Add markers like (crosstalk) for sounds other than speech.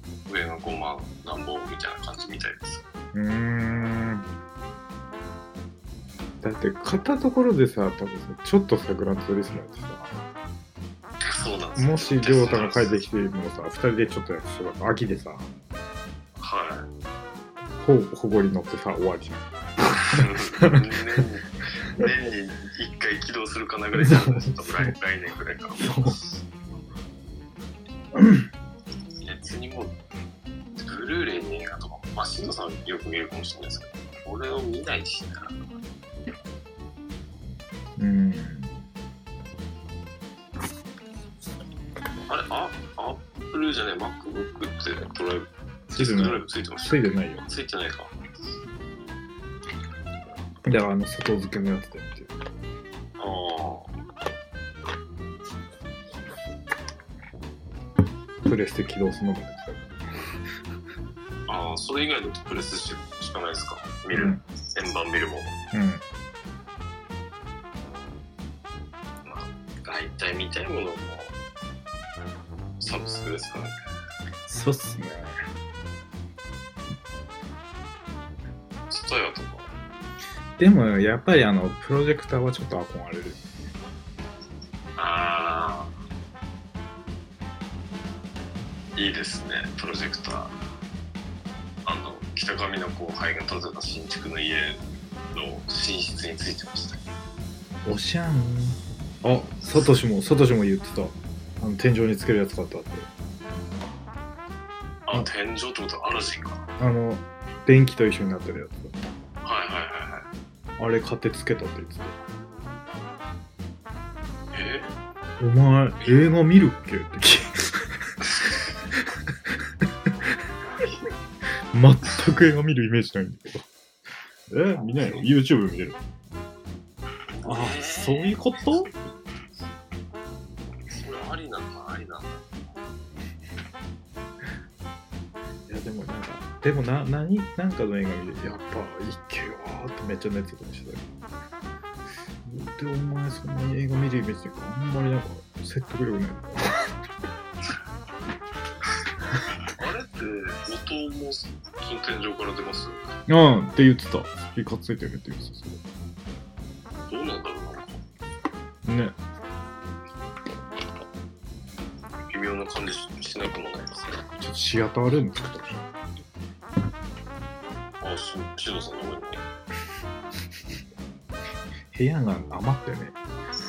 上が5万何本みたいな感じみたいです (laughs) うーん。だって買ったところでさ、多分さ、ちょっとさ、グランツーリスナーってさ、そうなんですよもしりょうたが帰ってきてもさ、二人でちょっとやってしまうと秋でさ、はほほぼり乗ってさ、終わりじゃん。い年に年に1回起動するかなぐらいなんです多分来来年ぐらいかな別にもうブルーレイの映画とかもまあ新藤さんよく見るかもしれないですけど俺を見ないしなうん。あれあアップルじゃねえ MacBook ってドライブついてドラなイいブ。ついてましたついてないよ。ついてないかだからあの、砂糖漬けのやつだよっていう。ああプレステ起動するのができたああ、それ以外だとプレスししかないですか見る、うん円盤見るもうん。ん。まあ、大体見たいものも、サブスクですからね。そうっすね。ストヤとか、でも、やっぱりあの、プロジェクターはちょっと憧れる。ああ、いいですね、プロジェクター。あの、北上の後輩が建てた新築の家の寝室についてました。おしゃん。あ、サトシも、サトシも言ってた。あの、天井につけるやつ買ったって。あ、天井ってことはアラジンかな。あの、電気と一緒になってるやはいはいはいはい。つ。あれ買ってつけたって言ってた。えお前、映画見るっけって (laughs) 聞いて。全く映画見るイメージないんだけど。え見ないよ。YouTube 見れる。あ、そういうことそれありなんだ、ありなんだ。いやでもなんかでもな何なんかの映画見てやっぱ一級よーってめっちゃ熱くしてたけどでお前そんなに映画見るイメージなんかあんまりなんか説得力ないあれって音もその天井から出ますうんって言ってたスピーカーついてるって言ってたどうなんだろうなんかそれね微妙な感じしなくもないですね。ちょっとシアタールーム作ったでしあ、しシドさんの方にね。ょ部屋が余ってね